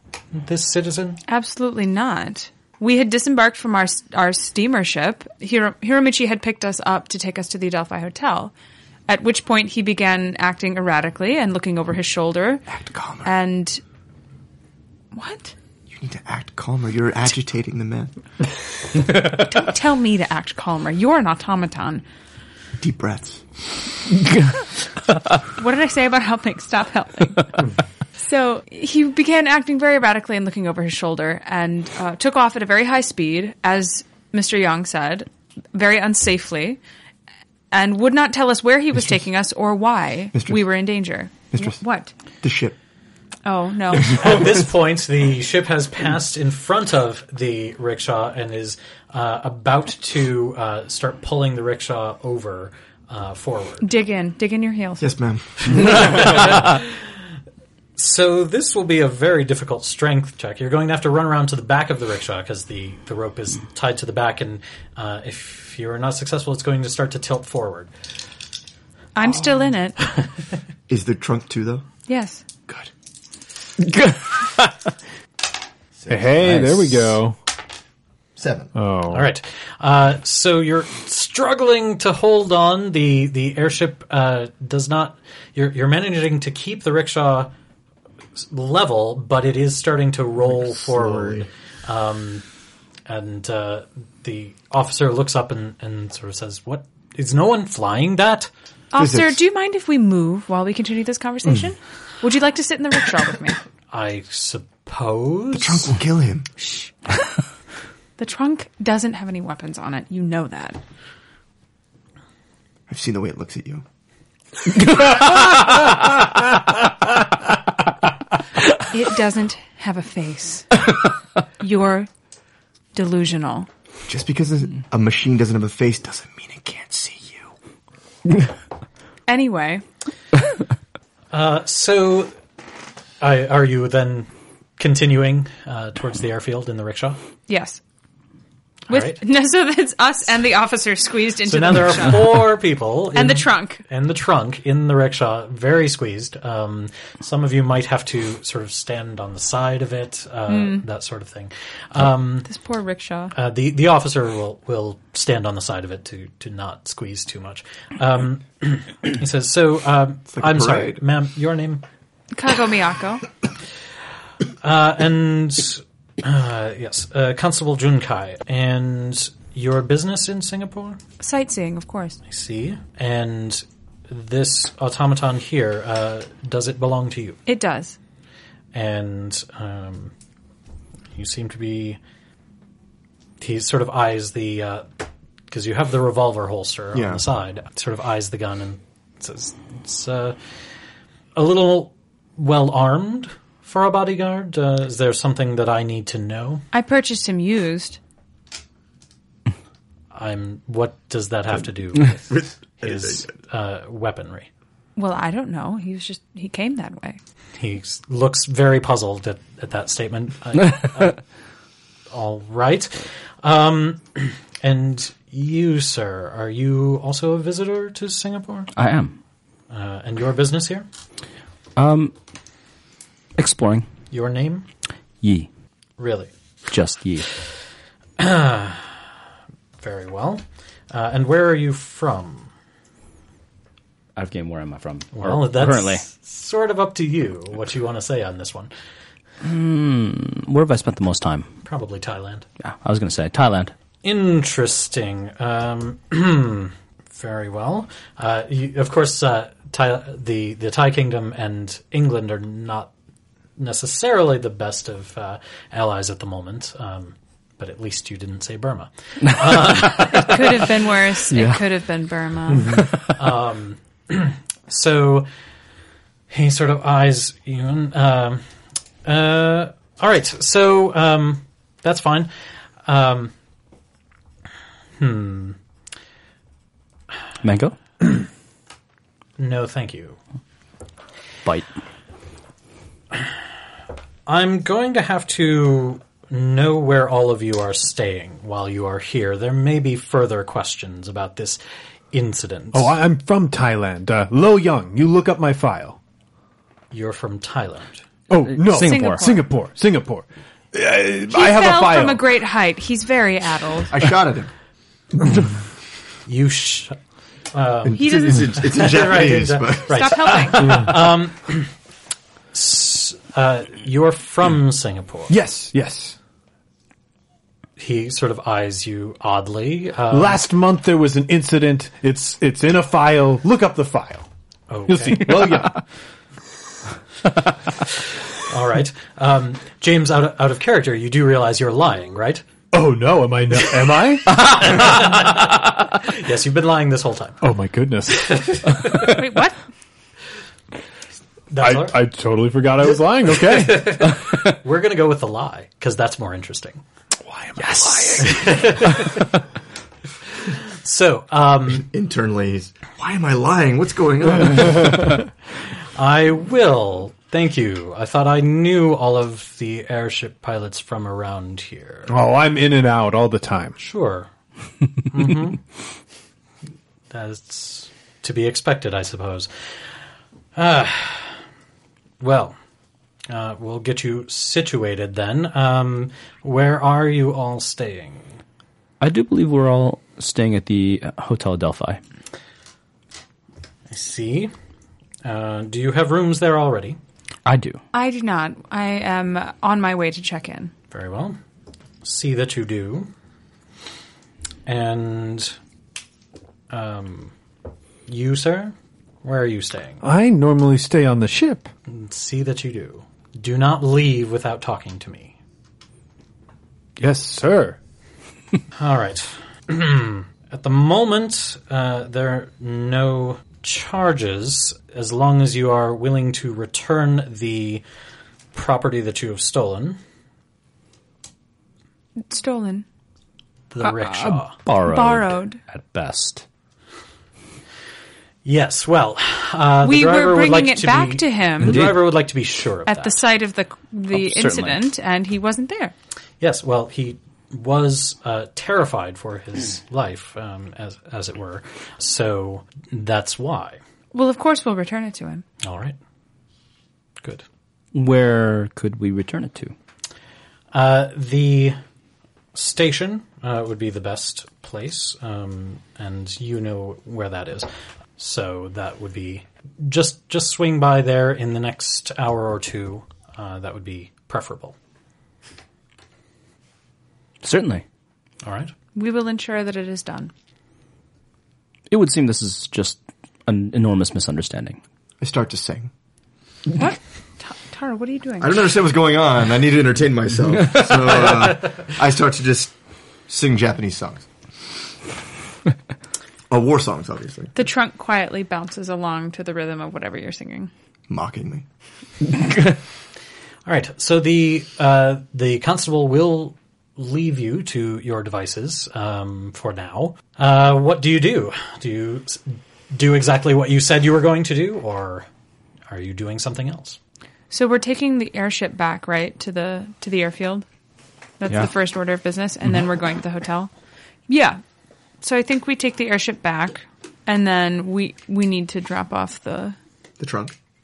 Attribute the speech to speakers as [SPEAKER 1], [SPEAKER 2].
[SPEAKER 1] this citizen?
[SPEAKER 2] Absolutely not. We had disembarked from our our steamer ship. Hiro, Hiromichi had picked us up to take us to the Adelphi Hotel, at which point he began acting erratically and looking over his shoulder.
[SPEAKER 3] Act calmer.
[SPEAKER 2] And what?
[SPEAKER 3] you need to act calmer. You're agitating the man.
[SPEAKER 2] Tell me to act calmer. You're an automaton.
[SPEAKER 3] Deep breaths.
[SPEAKER 2] What did I say about helping? Stop helping. so he began acting very erratically and looking over his shoulder and uh, took off at a very high speed, as Mr. Young said, very unsafely, and would not tell us where he was taking us or why
[SPEAKER 3] Mistress.
[SPEAKER 2] we were in danger.
[SPEAKER 3] Mistress.
[SPEAKER 2] Wh- What?
[SPEAKER 3] The ship.
[SPEAKER 2] Oh, no.
[SPEAKER 1] At this point, the ship has passed in front of the rickshaw and is uh, about to uh, start pulling the rickshaw over uh, forward.
[SPEAKER 2] Dig in. Dig in your heels.
[SPEAKER 3] Yes, ma'am.
[SPEAKER 1] So this will be a very difficult strength check. You're going to have to run around to the back of the rickshaw because the, the rope is tied to the back, and uh, if you're not successful, it's going to start to tilt forward.
[SPEAKER 2] I'm still
[SPEAKER 3] Oh.
[SPEAKER 2] in it.
[SPEAKER 3] Is there trunk too though?
[SPEAKER 2] Yes.
[SPEAKER 3] Good.
[SPEAKER 4] Hey, there we go.
[SPEAKER 3] Seven.
[SPEAKER 1] All right. Uh, so you're struggling to hold on. The the airship uh, does not. You're, you're managing to keep the rickshaw s- level, but it is starting to roll forward. Um, and uh, the officer looks up and, and sort of says, "What is no one flying that?"
[SPEAKER 2] Officer,
[SPEAKER 3] Physics. Mm.
[SPEAKER 2] do you mind if we move while we continue this conversation? Would you like to sit in the rickshaw with me?
[SPEAKER 1] I suppose.
[SPEAKER 3] Trunk will kill him.
[SPEAKER 2] The trunk doesn't have any weapons on it. You know that.
[SPEAKER 3] I've seen the way it looks at you.
[SPEAKER 2] It doesn't have a face. You're delusional.
[SPEAKER 3] Just because a a machine doesn't have a face doesn't mean it can't see you.
[SPEAKER 2] Anyway,
[SPEAKER 1] So, I, are you then continuing uh, towards the airfield in the rickshaw?
[SPEAKER 2] yes. With
[SPEAKER 1] right.
[SPEAKER 2] no, so that's us and the officer squeezed into
[SPEAKER 1] So now
[SPEAKER 2] the
[SPEAKER 1] there
[SPEAKER 2] rickshaw.
[SPEAKER 1] are four people
[SPEAKER 2] and the
[SPEAKER 1] in-
[SPEAKER 2] trunk.
[SPEAKER 1] and the trunk in the rickshaw, very squeezed. Um, some of you might have to sort of stand on the side of it, uh,
[SPEAKER 2] Hmm.
[SPEAKER 1] that sort of thing.
[SPEAKER 2] This poor rickshaw.
[SPEAKER 1] Uh, the the officer will will stand on the side of it to to not squeeze too much. Um, he says, "So um,
[SPEAKER 3] like a
[SPEAKER 1] I'm sorry,
[SPEAKER 3] parade.
[SPEAKER 1] ma'am, your name."
[SPEAKER 2] Kago Miyako.
[SPEAKER 1] Uh, and uh, yes, uh, Constable Junkai, and your business in Singapore.
[SPEAKER 2] Sightseeing, of course.
[SPEAKER 1] I see. And this automaton here, uh, does it belong to you?
[SPEAKER 2] It does.
[SPEAKER 1] and um, you seem to be. He sort of eyes the because you have the revolver holster on
[SPEAKER 3] Yeah.
[SPEAKER 1] the side. Sort of eyes the gun and says, "It's uh, a little well armed for a bodyguard. Uh, is there something that I need to know?
[SPEAKER 2] I purchased him used.
[SPEAKER 1] I'm. What does that have to do with his uh, weaponry?"
[SPEAKER 2] Well, I don't know. He was just he came that way.
[SPEAKER 1] He s- looks very puzzled at, at that statement. I- I- all right. Um, and you, sir, are you also a visitor to Singapore
[SPEAKER 5] I am
[SPEAKER 1] uh, and your business here?
[SPEAKER 5] exploring.
[SPEAKER 1] Your name?
[SPEAKER 5] Ye,
[SPEAKER 1] Really?
[SPEAKER 5] just ye.
[SPEAKER 1] Very well. Uh, and where are you from?
[SPEAKER 5] Out of game. Where am I from?
[SPEAKER 1] Well,
[SPEAKER 5] Or-
[SPEAKER 1] that's
[SPEAKER 5] currently.
[SPEAKER 1] sort of up to you what you want to say on this one.
[SPEAKER 5] Where have I spent the most time?
[SPEAKER 1] Probably Thailand.
[SPEAKER 5] Yeah, I was going to say Thailand.
[SPEAKER 1] Interesting. Um, very well. Uh, you, of course, uh, Thai, the the Thai kingdom and England are not necessarily the best of uh, allies at the moment. Um, but at least you didn't say Burma.
[SPEAKER 2] Could have been worse. It could have been Burma.
[SPEAKER 1] So he sort of eyes you. And, um, uh, all right. So um, that's fine. Um,
[SPEAKER 5] Mango?
[SPEAKER 1] no, thank you.
[SPEAKER 5] Bite.
[SPEAKER 1] I'm going to have to know where all of you are staying while you are here. There may be further questions about this incident.
[SPEAKER 4] Oh, I- I'm from Thailand. Uh, Lo Young, you look up my file.
[SPEAKER 1] You're from Thailand.
[SPEAKER 4] Oh no,
[SPEAKER 5] Singapore.
[SPEAKER 4] Singapore, Singapore. Uh,
[SPEAKER 2] He
[SPEAKER 4] I have
[SPEAKER 2] fell
[SPEAKER 4] a file.
[SPEAKER 2] from a great height. He's very addled.
[SPEAKER 3] I shot at him.
[SPEAKER 1] You sh-
[SPEAKER 2] He
[SPEAKER 3] It's,
[SPEAKER 2] doesn't
[SPEAKER 3] it's, it's in Japanese,
[SPEAKER 1] right,
[SPEAKER 3] but
[SPEAKER 1] right.
[SPEAKER 2] stop helping.
[SPEAKER 1] Uh, you're from Singapore.
[SPEAKER 4] yes, yes.
[SPEAKER 1] He sort of eyes you oddly. Uh,
[SPEAKER 4] Last month there was an incident. It's it's in a file. Look up the file.
[SPEAKER 1] okay.
[SPEAKER 4] You'll see. Lo Young.
[SPEAKER 1] All right, um, James. Out of, out of character, you do realize you're lying, right?
[SPEAKER 4] Oh no, am I? No, am I?
[SPEAKER 1] Yes, you've been lying this whole time.
[SPEAKER 4] Oh my goodness.
[SPEAKER 2] Wait, what?
[SPEAKER 1] That's all
[SPEAKER 4] I,
[SPEAKER 1] right.
[SPEAKER 4] I totally forgot I was lying. Okay.
[SPEAKER 1] We're going to go with the lie because that's more interesting.
[SPEAKER 4] Why am I lying?
[SPEAKER 1] So, um,
[SPEAKER 3] Internally, he's, why am I lying? What's going on?
[SPEAKER 1] I will. Thank you. I thought I knew all of the airship pilots from around here.
[SPEAKER 4] Oh, I'm in and out all the time.
[SPEAKER 1] Sure. hmm That's to be expected, I suppose. Uh, well, uh, we'll get you situated then. Um, where are you all staying?
[SPEAKER 5] I do believe we're all staying at the uh, Hotel Delphi.
[SPEAKER 1] I see. Uh, do you have rooms there already?
[SPEAKER 5] I do.
[SPEAKER 2] I do not. I am on my way to check in.
[SPEAKER 1] Very well. See that you do. And um, you, sir, where are you staying?
[SPEAKER 4] I normally stay on the ship.
[SPEAKER 1] See that you do. Do not leave without talking to me.
[SPEAKER 4] Yes, sir.
[SPEAKER 1] All right. At the moment, uh, there are no charges as long as you are willing to return the property that you have stolen,
[SPEAKER 2] Stolen.
[SPEAKER 1] the rickshaw.
[SPEAKER 5] Borrowed.
[SPEAKER 2] Borrowed.
[SPEAKER 5] At best.
[SPEAKER 1] yes, well, uh, the
[SPEAKER 2] we
[SPEAKER 1] driver
[SPEAKER 2] were
[SPEAKER 1] would
[SPEAKER 2] bringing
[SPEAKER 1] like
[SPEAKER 2] it
[SPEAKER 1] to
[SPEAKER 2] back
[SPEAKER 1] be-
[SPEAKER 2] to
[SPEAKER 1] The
[SPEAKER 2] him
[SPEAKER 1] driver Oh, would like to be sure of
[SPEAKER 2] at
[SPEAKER 1] that.
[SPEAKER 2] the site of the
[SPEAKER 5] certainly.
[SPEAKER 2] the incident, and he wasn't there.
[SPEAKER 1] Yes, well, he was uh, terrified for his life, um, as as it were. So that's why.
[SPEAKER 2] Well, of course, we'll return it to him.
[SPEAKER 1] All right, good.
[SPEAKER 5] Where could we return it to?
[SPEAKER 1] Uh, the station uh, would be the best place, um, and you know where that is. So that would be just just swing by there in the next hour or two. Uh, that would be preferable.
[SPEAKER 5] Certainly.
[SPEAKER 1] All right.
[SPEAKER 2] We will ensure that it is done.
[SPEAKER 5] It would seem this is just an enormous misunderstanding.
[SPEAKER 3] I start to sing.
[SPEAKER 2] What? Ta- Tara, what are you doing?
[SPEAKER 3] I don't understand what's going on. I need to entertain myself. So uh, I start to just sing Japanese songs. Uh, war songs, obviously.
[SPEAKER 2] The trunk quietly bounces along to the rhythm of whatever you're singing.
[SPEAKER 3] Mocking me.
[SPEAKER 1] All right. So the uh, the constable will leave you to your devices um, for now. Uh, what do you do? Do you s- do exactly what you said you were going to do, or are you doing something else?
[SPEAKER 2] So we're taking the airship back, right, to the to the airfield. That's
[SPEAKER 5] Yeah.
[SPEAKER 2] the first order of business, and
[SPEAKER 1] Mm-hmm.
[SPEAKER 2] then we're going to the hotel. Yeah. So I think we take the airship back, and then we we need to drop off the
[SPEAKER 3] The trunk.